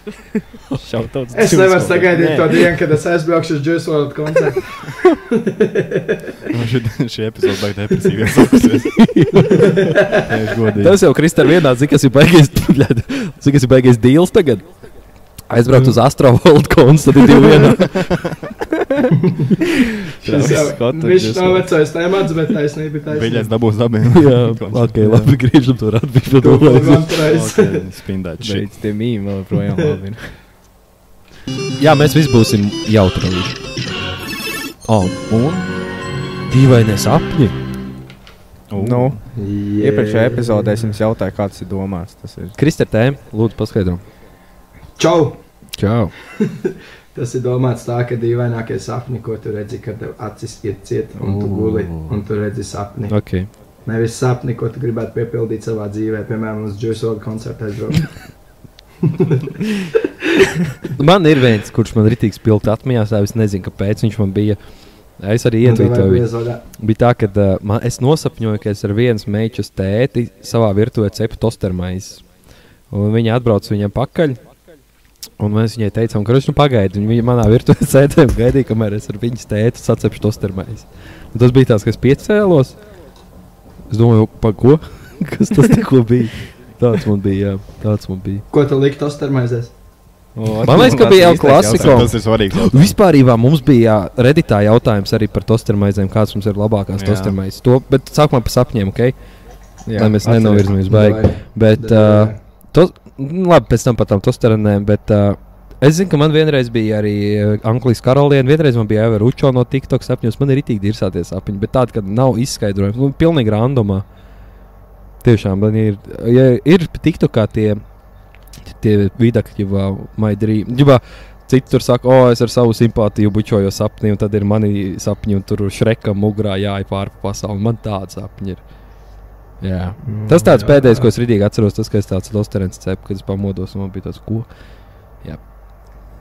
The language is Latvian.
Šautauts Es Juice nevaru WRLD. sagaidīt Nē. to dienu, kad es aizbraukšu uz Juice WRLD koncertu. Nu, šī- Šī epizode beigas depresīvi. sāksies. Tieši godīgi. Tas jau Kristēns vienā, cik tas ir baigies, bļad, cik tas ir baigies deals tagad. Aizbraukt uz Astrovoldu koncertu divu vienā. Šis jau- Scott un Viņš Juice nav vecais temats, bet taisnība ir Beļķis taisnība. dabūs dabī. jā, ok, labi, griežam to Tu atbildību. man pareizi. Spindēt šī. Šeit tie mīmi vēl projām labi. ir. Jā, mēs visi būsim jautri. Oh, un? Dīvainie sapņi. Nu, Jē. iepriekšējā epizodē es jums jautāju, kāds ir domās. Tas ir Kristēn, tēma, lūdzu, paskaidro. Čau! Čau. Tas ir domāts tā, ka dīvainākie sapņi, ko tu redzi, kad tev acis ir cieta un tu guli un tu redzi sapni. Okay. Nevis sapni, ko tu gribētu piepildīt savā dzīvē, piemēram, uz Juice WRLD koncertu aizbraukt. Man ir viens, kurš man ir tik spilgti atmiņā, tā es nezinu, kāpēc viņš man bija. Es arī Nu, ietvītoju. Bija tā, ka uh, man, es nosapņoju, ka es ar vienas meitas tēti savā virtuvē cepu tostermaizi. Un viņa atbrauca viņam pakaļ. Un mēs viņai teicām, ka viņš nu pagaidi. un Viņa manā virtuvē sēdēja un gaidīja, kamēr es ar viņas tēti sacepšu tostermaizi. Un tas bija tas, kas piecēlos. Es domāju, pa ko? kas tas tikko bija? Tāds man bija. Jā, tāds man bija. Ko tu liktu ostermaizēs? Nu, Man liekas, ka bija El Clasico. Tas ir svarīgi. jautājums. Vispār mums bija redītā jautājums arī par tostermaizēm, kādas mums ir labākās Jā. tostermaizes. To, bet sākumā par sapņiem, ok? Jā, Lai mēs atceries. nenovirzamies baigi. Bet, uh, to, nu, labi, pēc tam par tām tosterēm, bet uh, es zinu, ka man vienreiz bija arī uh, Anglijas karaliene, vienreiz man bija Eva Ručo no TikTok sapņos. Man ir itīgi dirsāties sapņi, bet tādi, kad nav izskaidrojums, nu, pilnīgi randomā. Tiešām, man ir, ja ir TikTokā tie, tie vidakļi, jau maidrīgi. Citi tur saka, o, es ar savu simpātiju bučoju sapni, un tad ir mani sapņi, un tur šreka mugurā jāja pāri pa pasauli. Man tādi sapņi ir. Jā. Tas tāds pēdējais, ko es rītīgi atceros, tas, ka es tāds losterens cepu, kad es pamodos un man bija tāds, ko. Jā.